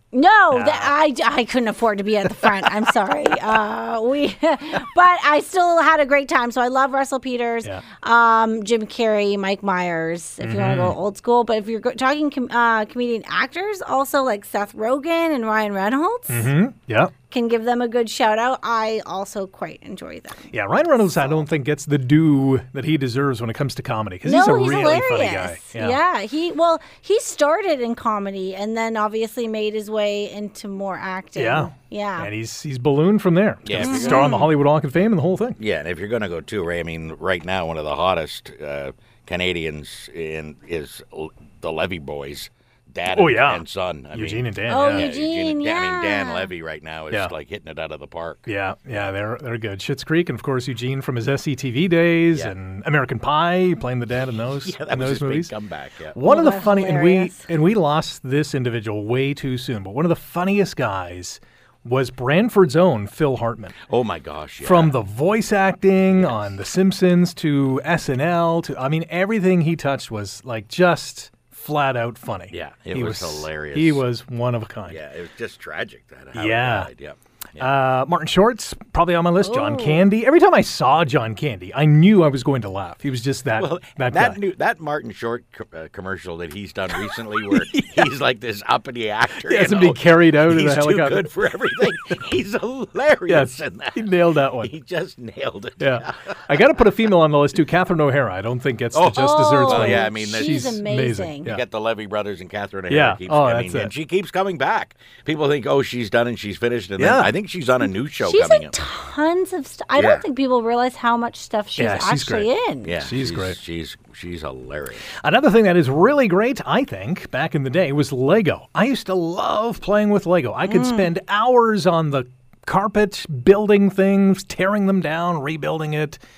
No, that I, I couldn't afford to be at the front. I'm sorry. Uh, we, but I still had a great time. So I love Russell Peters, Yeah. um, Jim Carrey, Mike Myers. If you want to Mm-hmm. go old school, but if you're go- talking com- uh, comedian actors, also like Seth Rogen and Ryan Reynolds, Mm-hmm. Yeah. can give them a good shout out. I also quite enjoy them. Yeah, Ryan Reynolds, I don't think gets the due that he deserves when it comes to comedy because he's a really funny guy. Yeah. he well, he started in comedy and then obviously made his way into more acting. Yeah. yeah. Mm-hmm. And he's he's ballooned from there. Yeah, He's if a you're star on the Hollywood Walk of Fame and the whole thing. Yeah, and if you're going to go to Ray, I mean, right now one of the hottest uh, Canadians in is L- the Levy Boys, dad. Oh, and- yeah. and son. I Eugene mean, and Dan. Oh, yeah. Eugene. and Dan, I mean, Dan yeah. Levy right now is Yeah. like hitting it out of the park. yeah, yeah, they're they're good. Schitt's Creek, and of course Eugene from his SCTV days, Yeah. and American Pie, playing the dad in those Yeah, in that was those his movies. big comeback. Yeah. One of Oh, the that's funny, hilarious. and we and we lost this individual way too soon. But one of the funniest guys was Branford's own Phil Hartman. Oh my gosh! Yeah. From the voice acting on The Simpsons to SNL to I mean everything he touched was like just flat out funny. Yeah, it was hilarious. He was one of a kind. Yeah, it was just tragic that. How Yeah. He died. Yep. Yeah. Uh, Martin Short's probably on my list. John Oh. Candy. Every time I saw John Candy, I knew I was going to laugh. He was just that Well, that, that, guy. new that Martin Short co- uh, commercial that he's done recently, where he's like this uppity actor. Yeah, you somebody know, carried out in a oh, he's helicopter. Too good for everything. he's yes, hilarious in that. he nailed that one. He just nailed it. Yeah, I got to put a female on the list too. Catherine O'Hara. I don't think gets the Oh. just desserts. Well, one. yeah, I mean, that- she's, She's amazing. amazing. Yeah. You get the Levy brothers and Catherine O'Hara. Yeah. Keeps, Oh, I that's mean, it. And she keeps coming back. People think, oh, she's done and she's finished. And Yeah. then I think she's on a new Oh, show She's coming in up. tons of stuff. I Yeah. don't think people realize how much stuff she's Yeah, she's actually great. in. yeah, She's great. She's she's hilarious. Another thing that is really great, I think, back in the day was Lego. I used to love playing with Lego. I could spend hours on the carpet, building things, tearing them down, rebuilding it.